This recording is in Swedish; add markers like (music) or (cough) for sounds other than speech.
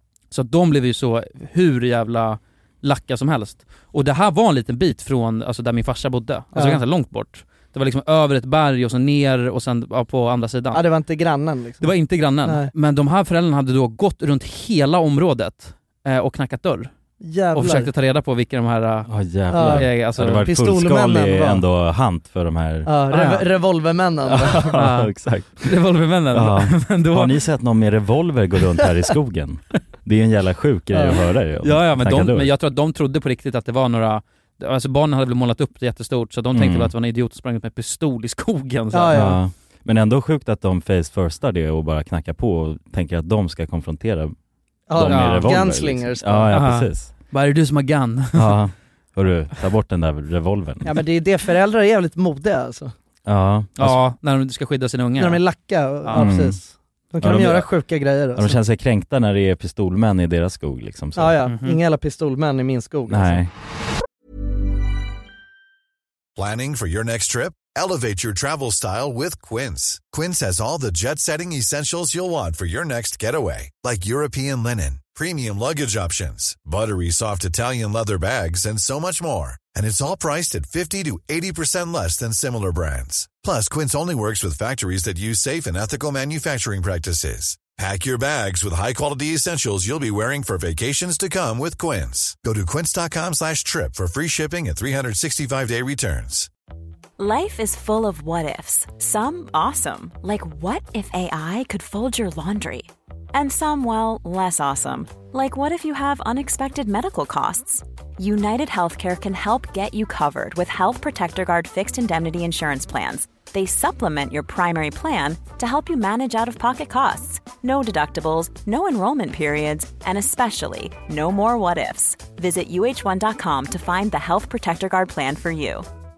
Så att de blev ju så hur jävla lacka som helst. Och det här var en liten bit från alltså, där min farsa bodde, alltså Ja. ganska långt bort. Det var liksom över ett berg och så ner och sen ja, på andra sidan. Ja det var inte grannen liksom. Det var inte grannen. Nej. Men de här föräldrarna hade då gått runt hela området eh, och knackat dörr Jävlar. och försökte ta reda på vilka de här... Ja jävlar. Ja. eh, alltså, Så det var en Pistolmännen fullskalig var- ändå hunt för de här... Ja, Ah, rev- ja. revolvermännen. ja, exakt. revolvermännen. (laughs) Ja. Men då, Har ni sett någon med revolver gå runt här i skogen? Det är en jävla sjuk grej att höra ju. om ja, ja, men, de, tankador. men jag tror att de trodde på riktigt att det var några Alltså barnen hade väl målat upp det jättestort så de tänkte Mm. väl att det var en idiot som sprang ut med pistol i skogen så. Ja, ja. Ja. Men ändå sjukt att de face firstar det och bara knackar på och tänker att de ska konfrontera Ja, dem med ja. revolver. Gunslingers. Liksom. Ja, ja Aha. (laughs) precis. Bara är det du som har gun? Ja. Hörru, ta bort den där revolvern. Ja men det är det, föräldrar är jävligt modiga alltså. Ja. Alltså, Ja, när de ska skydda sina ungar. När de är lacka, ja Mm. precis. Då kan Ja, de de- göra sjuka grejer De alltså. känner sig kränkta när det är pistolmän i deras skog liksom. Så. Ja ja, Mhm. inga jävla pistolmän i min skog. alltså. Nej. Planning for your next trip? Elevate your travel style with Quince. Quince has all the jet setting essentials you'll want for your next getaway, like European linen, premium luggage options, buttery soft Italian leather bags, and so much more. And it's all priced at 50 to 80% less than similar brands. Plus, Quince only works with factories that use safe and ethical manufacturing practices. Pack your bags with high-quality essentials you'll be wearing for vacations to come with Quince. Go to quince.com slash trip for free shipping and 365-day returns. Life is full of what ifs. Some awesome, like what if AI could fold your laundry? And some, well, less awesome, like what if you have unexpected medical costs? United Healthcare can help get you covered with Health Protector Guard fixed indemnity insurance plans. They supplement your primary plan to help you manage out of pocket costs. No deductibles, no enrollment periods, and especially no more what ifs. Visit uh1.com to find the Health Protector Guard plan for you.